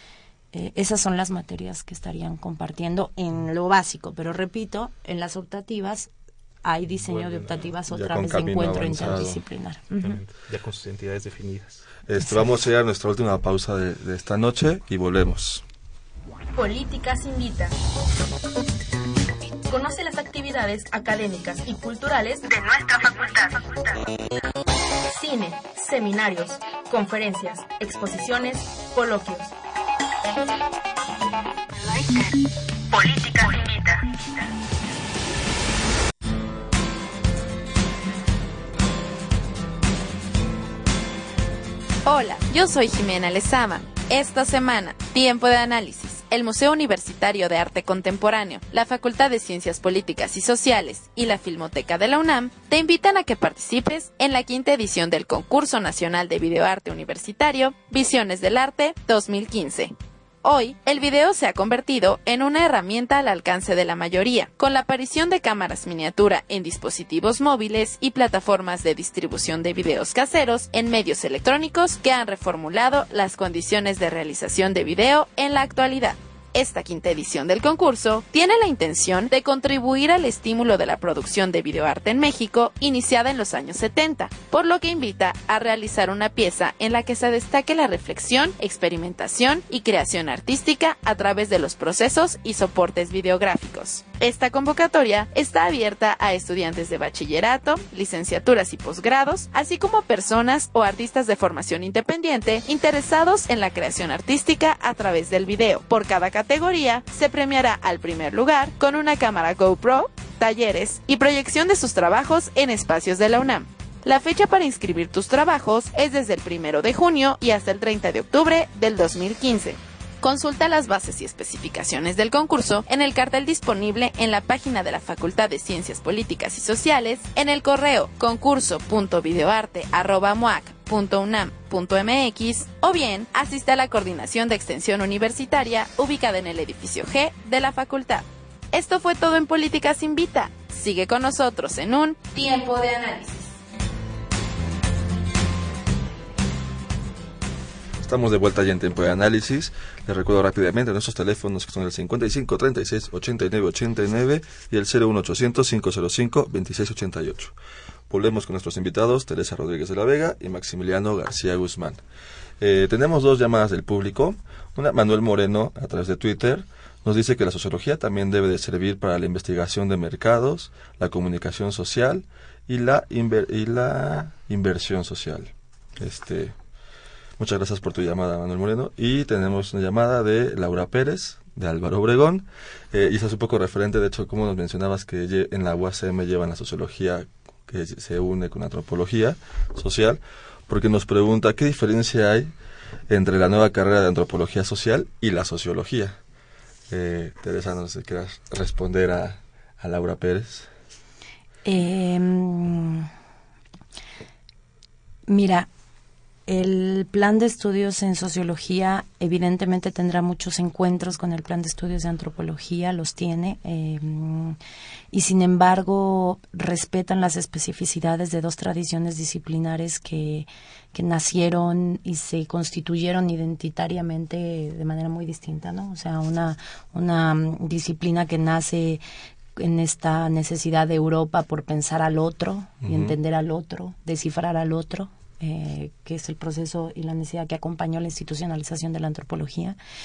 Eh, esas son las materias que estarían compartiendo en lo básico, pero repito, en las optativas hay diseño de optativas otra vez de encuentro interdisciplinar. Ya con sus entidades definidas. Este, vamos a ir a nuestra última pausa de, esta noche y volvemos. Políticas Invita. Conoce las actividades académicas y culturales de nuestra facultad. Cine, seminarios, conferencias, exposiciones, coloquios. Políticas Invita. Hola, yo soy Jimena Lezama. Esta semana, Tiempo de Análisis, el Museo Universitario de Arte Contemporáneo, la Facultad de Ciencias Políticas y Sociales y la Filmoteca de la UNAM te invitan a que participes en la quinta edición del Concurso Nacional de Videoarte Universitario Visiones del Arte 2015. Hoy, el video se ha convertido en una herramienta al alcance de la mayoría, con la aparición de cámaras miniatura en dispositivos móviles y plataformas de distribución de videos caseros en medios electrónicos que han reformulado las condiciones de realización de video en la actualidad esta quinta edición del concurso tiene la intención de contribuir al estímulo de la producción de videoarte en México iniciada en los años 70, por lo que invita a realizar una pieza en la que se destaque la reflexión, experimentación y creación artística a través de los procesos y soportes videográficos. Esta convocatoria está abierta a estudiantes de bachillerato, licenciaturas y posgrados, así como personas o artistas de formación independiente interesados en la creación artística a través del video. Por cada categoría se premiará al primer lugar con una cámara GoPro, talleres y proyección de sus trabajos en espacios de la UNAM. La fecha para inscribir tus trabajos es desde el 1 de junio y hasta el 30 de octubre del 2015. Consulta las bases y especificaciones del concurso en el cartel disponible en la página de la Facultad de Ciencias Políticas y Sociales en el correo concurso.videoarte.unam.mx o bien asiste a la coordinación de extensión universitaria ubicada en el edificio G de la facultad. Esto fue todo en Políticas Invita. Sigue con nosotros en un tiempo de análisis. Estamos de vuelta ya en tiempo de análisis. Les recuerdo rápidamente nuestros teléfonos que son el 55 36 89 89 y el 01800 505 2688. Volvemos con nuestros invitados, Teresa Rodríguez de la Vega y Maximiliano García Guzmán. Eh, tenemos dos llamadas del público. Una, Manuel Moreno, a través de Twitter, nos dice que la sociología también debe de servir para la investigación de mercados, la comunicación social y la, y la inversión social. Este, muchas gracias por tu llamada, Manuel Moreno. Y tenemos una llamada de Laura Pérez, de Álvaro Obregón. Eh, y un poco referente, de hecho, como nos mencionabas, que en la UACM llevan la sociología que se une con la antropología social, porque nos pregunta qué diferencia hay entre la nueva carrera de antropología social y la sociología. Eh, Teresa, no sé si quieras responder a, a Laura Pérez. Eh, mira, el plan de estudios en sociología evidentemente tendrá muchos encuentros con el plan de estudios de antropología, los tiene, eh, y sin embargo respetan las especificidades de dos tradiciones disciplinares que, que nacieron y se constituyeron identitariamente de manera muy distinta, ¿no? O sea, una, una disciplina que nace en esta necesidad de Europa por pensar al otro y entender al otro, descifrar al otro, eh, que es el proceso y la necesidad que acompañó la institucionalización de la antropología,